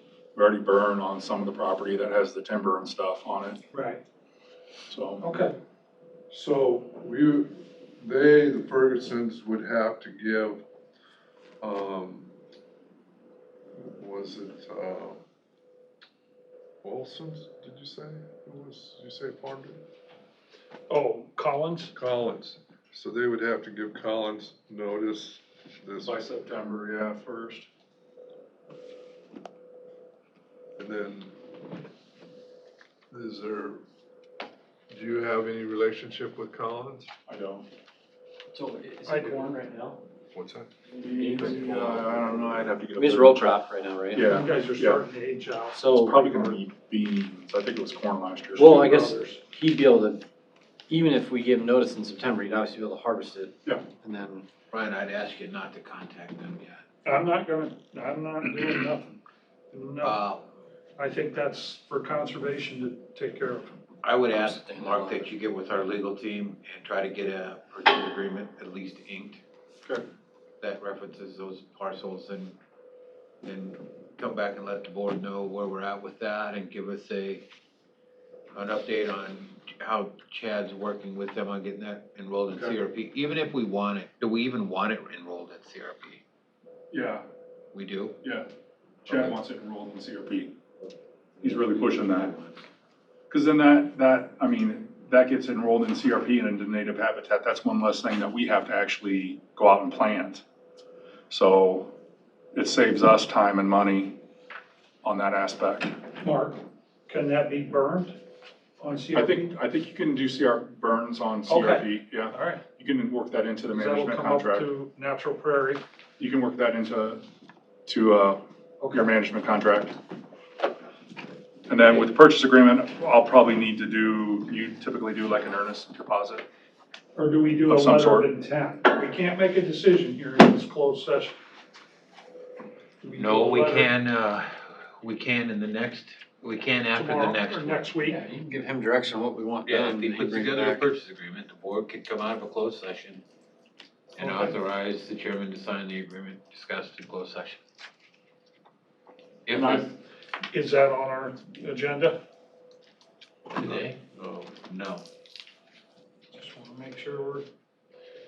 we already burn on some of the property that has the timber and stuff on it, right, so. okay. So we, they, the Fergusons would have to give, um, was it, uh, Wilson's, did you say? It was, did you say Farmington? Oh, Collins? Collins. So they would have to give Collins notice this, By September, yeah, first. and then is there, do you have any relationship with Collins? I don't. So is I it do. corn right now? What's that? Yeah, Uh, I don't know, I'd have to get. I a mean, it's row crop right now, right? Yeah, You guys are yeah. starting to age out. So. Probably gonna be beans. I think it was corn last year. Well, I guess he'd be able to, even if we give him notice in September, he'd obviously be able to harvest it. Yeah. And then, Brian, I'd ask you not to contact them yet. I'm not gonna, I'm not doing nothing. No, Uh, I think that's for conservation to take care of. I would ask, Mark, that you get with our legal team and try to get a purchase agreement at least inked. Okay. That references those parcels and, and come back and let the board know where we're at with that and give us a, an update on how Chad's working with them on getting that enrolled in Okay. CRP, even if we want it, do we even want it enrolled at CRP? Yeah, We do? yeah. Chad Okay. wants it enrolled in CRP. He's really pushing that. Because then that, that, I mean, that gets enrolled in CRP and into native habitat. That's one less thing that we have to actually go out and plant. So it saves us time and money on that aspect. Mark, can that be burned on CRP? I think, I think you can do CR, burns on CRP, yeah. All right, You can work that into the 'cause that'll management come up contract. to natural prairie. You can work that into, to, uh, your management contract. And then with the purchase agreement, I'll probably need to do, you typically do like an earnest deposit. Or do we do a Of some letter sort. of intent? We can't make a decision here in this closed session. Do do No, a we letter can, uh, we can in the next, we can after the tomorrow next Or one. next week? yeah, you can give him direction on what we want Yeah, done. if he and puts Um, brings it together a back. purchase agreement, the board could come out of a closed session and Okay. authorize the chairman to sign the agreement discussed in closed session. If And I, it's is that on our agenda? today, oh, no. Just want to make sure we're,